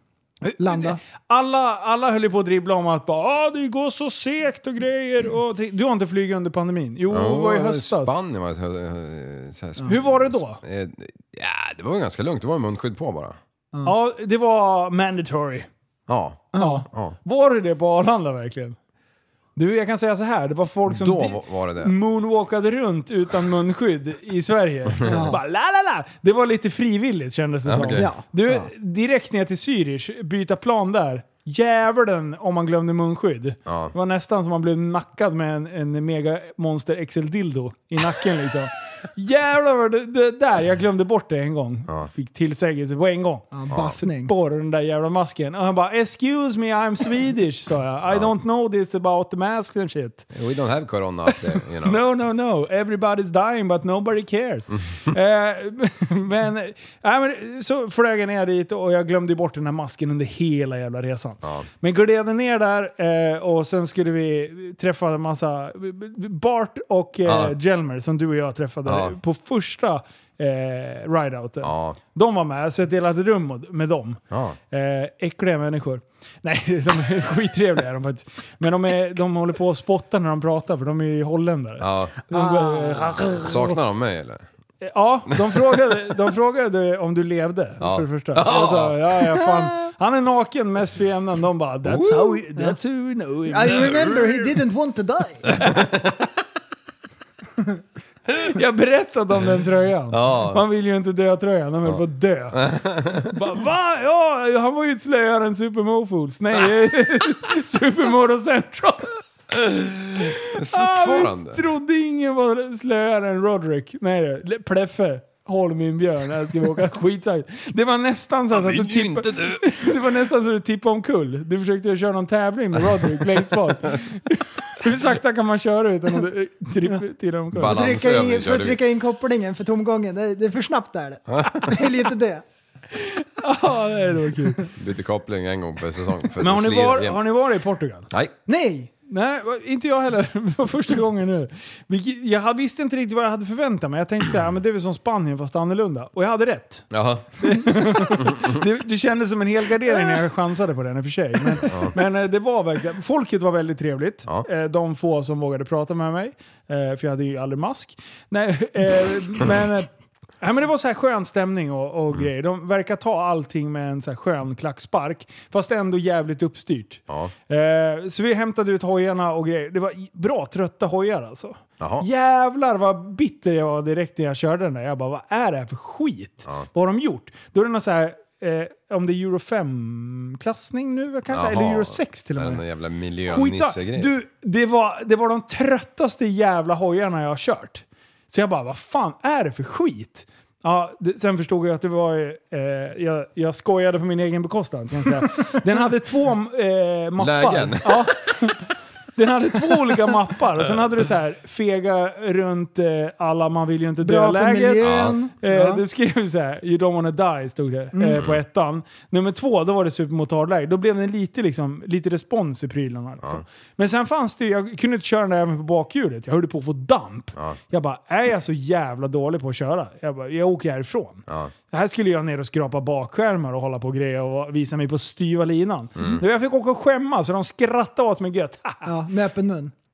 Landa. Alla, alla höll ju på att dribbla om att bara, ah, det går så segt och grejer. Och, tri-" du har inte flugit under pandemin? Jo, det var i höstas. Spanien var ett... hö- hö- eh, så här- Hur var det då? Eh, Ja, det var ju ganska lugnt. Det var ju munskydd på bara. Ja, det var mandatory. Ja. Ja. Ja. Var det det på Arlanda verkligen? Du, jag kan säga så här. Det Mm. var folk som Då di- va- var det det. moonwalkade runt utan munskydd i Sverige. Bara, la, la, la. Det var lite frivilligt kändes det som. okej. Ja. Du, Ja. direkt ner till Zürich, byta plan där. Djävulen om man glömde munskydd. Ja. Det var nästan som man blev nackad med en, en mega monster XL-dildo i nacken liksom. Jävlar vad det, det där, jag glömde bort det en gång. Fick tillsägelse på en gång Ja, Bassning. borr den där jävla masken. Och han bara “Excuse me, I'm Swedish” sa jag. “I don't know this about the masks and shit”. We don't have corona up there, you know. No, no, no. Everybody's dying but nobody cares. Mm. eh, men, äh, men så flög jag ner dit och jag glömde ju bort den här masken under hela jävla resan. Men gled ner där eh, och sen skulle vi träffa en massa Bart och eh, Ja. Jelmer som du och jag träffade Ja. på första eh, ride-outen. Ja. De var med, så jag delade ett rum med- med dem. Ja. Eh, äckliga människor. Nej, de är skittrevliga är de faktiskt. Men de, är, de håller på att spotta när de pratar för de är ju holländare. Ja. De, går- Saknar de mig eller? ja, de, frågade, de frågade om du levde Ja. för det första. Jag sa, ja, ja, fan. Han är naken mest för jämnan. De bara that's how, we, that's how we know him. I remember he didn't want to die. Jag berättade om den tröjan. Ja. Man vill ju inte dö av tröjan, de höll på att dö. Bara, Va? Ja, han var ju slöare än Supermofools. Nej, Supermodo Central. Ah, Fortfarande. vi trodde ingen var slöare än Roderick. Nej, det- Pleffe. Håll min björn, här ska vi åka skitsajt. Det var nästan så typ- att du tippade... Det var nästan så att du tippade omkull. Du försökte köra någon tävling med Roderick längst bak. Hur sakta kan man köra utan att eh, tripp- till omkull? Balans. Trycka in, Balansövning för körde att vi. trycka in kopplingen för tomgången, det är, det är för snabbt där. Det är lite det. Ja, det var kul. Byter koppling en gång per säsong. För att Men har det ni, slirar var, jämt. har ni varit i Portugal? Nej. Nej! Nej, va- inte jag heller. Det var första gången nu. Vilket- Jag hade- visste inte riktigt vad jag hade förväntat mig. Jag tänkte så här, "Ja, men det är väl som Spanien fast annorlunda. Och jag hade rätt. Jaha. Det, det kändes som en helgardering när jag chansade på den i och för sig. Men, men eh, det var verkligen, folket var väldigt trevligt. Ja. Eh, De få som vågade prata med mig. eh, För jag hade ju aldrig mask. Nej, eh, men, eh, nej, men det var så här skön stämning och, Mm. och grejer. De verkar ta allting med en så här skön klackspark. Fast ändå jävligt uppstyrt. Ja. Eh, så vi hämtade ut hojarna och grejer. Det var i- bra trötta hojar alltså. Jaha. Jävlar vad bitter jag var direkt när jag körde den där. Jag bara, vad är det här för skit? Vad har de gjort? Då är det någon så här, eh, om det är euro 5-klassning nu kanske? Jaha. Eller euro 6 till och Den där med. jävla Skitsamma. miljönissegrejen. Du, det var, det var de tröttaste jävla hojarna jag har kört. Så jag bara, vad fan är det för skit? Ja, det, sen förstod jag att det var... ju, Eh, jag, jag skojade på min egen bekostnad kan jag säga. Den hade två eh, mappar. Lägen. Ja. Den hade två olika mappar och sen hade du så här fega runt eh, alla man vill ju inte Bra för dö-läget. miljön. Eh, Ja. Det skrev så här, you don't wanna die, stod det eh, på ettan. Nummer två, då var det supermotardläge. Då blev det lite, liksom, lite respons i prylarna. Liksom. Men sen fanns det ju- jag kunde inte köra den där även på bakhjulet. Jag höll på att få damp. Jag bara, är jag så jävla dålig på att köra? Jag bara, jag åker härifrån. Det här skulle jag ner och skrapa bakskärmar och hålla på och greja och visa mig på styva linan. Mm. Jag fick åka och skämma så de skrattade åt mig gött. Ja, med öppen mun.